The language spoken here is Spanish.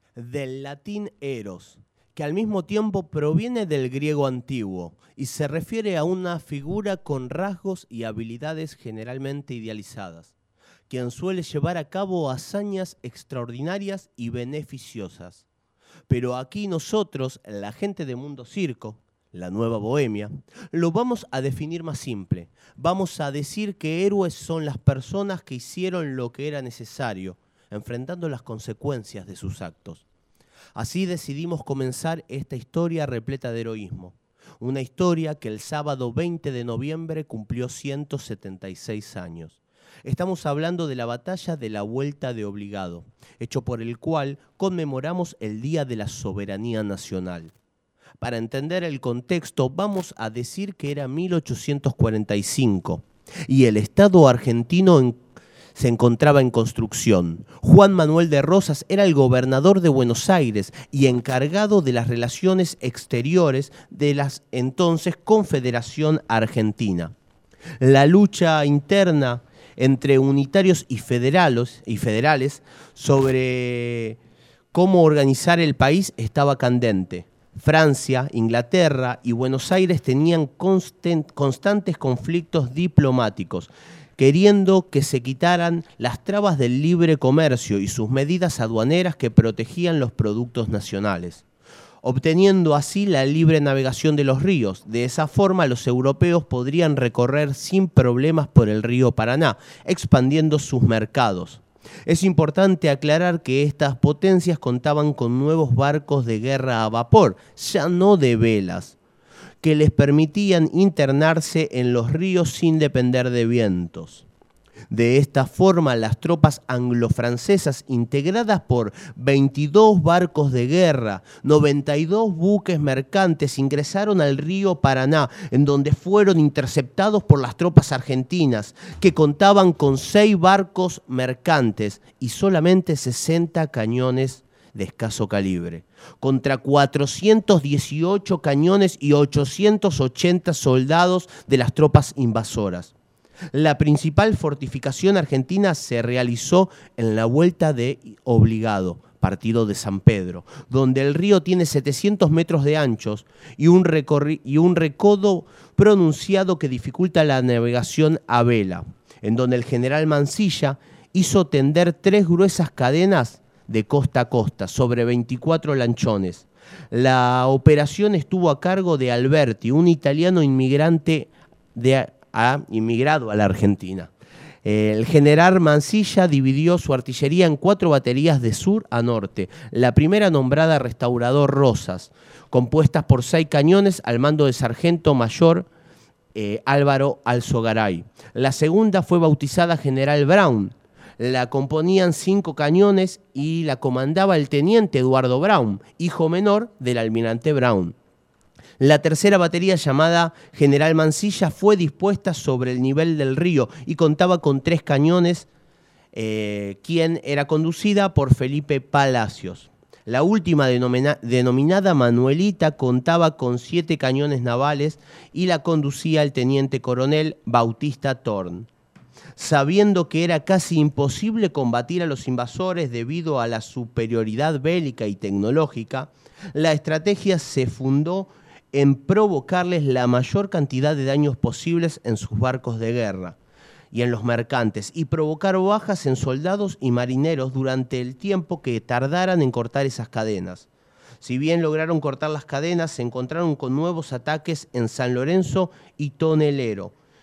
del latín eros, que al mismo tiempo proviene del griego antiguo y se refiere a una figura con rasgos y habilidades generalmente idealizadas, quien suele llevar a cabo hazañas extraordinarias y beneficiosas. Pero aquí nosotros, la gente de Mundo Circo, la nueva bohemia, lo vamos a definir más simple. Vamos a decir que héroes son las personas que hicieron lo que era necesario, enfrentando las consecuencias de sus actos. Así decidimos comenzar esta historia repleta de heroísmo. Una historia que el sábado 20 de noviembre cumplió 176 años. Estamos hablando de la batalla de la Vuelta de Obligado, hecho por el cual conmemoramos el Día de la Soberanía Nacional. Para entender el contexto, vamos a decir que era 1845 y el Estado argentino en se encontraba en construcción. Juan Manuel de Rosas era el gobernador de Buenos Aires y encargado de las relaciones exteriores de la entonces Confederación Argentina. La lucha interna entre unitarios y, federalos, y federales sobre cómo organizar el país estaba candente. Francia, Inglaterra y Buenos Aires tenían constantes conflictos diplomáticos queriendo que se quitaran las trabas del libre comercio y sus medidas aduaneras que protegían los productos nacionales, obteniendo así la libre navegación de los ríos. De esa forma los europeos podrían recorrer sin problemas por el río Paraná, expandiendo sus mercados. Es importante aclarar que estas potencias contaban con nuevos barcos de guerra a vapor, ya no de velas que les permitían internarse en los ríos sin depender de vientos. De esta forma, las tropas anglofrancesas, integradas por 22 barcos de guerra, 92 buques mercantes, ingresaron al río Paraná, en donde fueron interceptados por las tropas argentinas, que contaban con 6 barcos mercantes y solamente 60 cañones de escaso calibre, contra 418 cañones y 880 soldados de las tropas invasoras. La principal fortificación argentina se realizó en la vuelta de Obligado, partido de San Pedro, donde el río tiene 700 metros de anchos y un, y un recodo pronunciado que dificulta la navegación a vela, en donde el general Mansilla hizo tender tres gruesas cadenas de costa a costa, sobre 24 lanchones. La operación estuvo a cargo de Alberti, un italiano inmigrante de, a, a, inmigrado a la Argentina. El general Mansilla dividió su artillería en cuatro baterías de sur a norte, la primera nombrada Restaurador Rosas, compuestas por seis cañones al mando de sargento mayor eh, Álvaro Alzogaray. La segunda fue bautizada General Brown, la componían cinco cañones y la comandaba el teniente Eduardo Brown, hijo menor del almirante Brown. La tercera batería llamada General Mansilla fue dispuesta sobre el nivel del río y contaba con tres cañones, eh, quien era conducida por Felipe Palacios. La última denomina, denominada Manuelita contaba con siete cañones navales y la conducía el teniente coronel Bautista Torn sabiendo que era casi imposible combatir a los invasores debido a la superioridad bélica y tecnológica, la estrategia se fundó en provocarles la mayor cantidad de daños posibles en sus barcos de guerra y en los mercantes, y provocar bajas en soldados y marineros durante el tiempo que tardaran en cortar esas cadenas. Si bien lograron cortar las cadenas, se encontraron con nuevos ataques en San Lorenzo y Tonelero,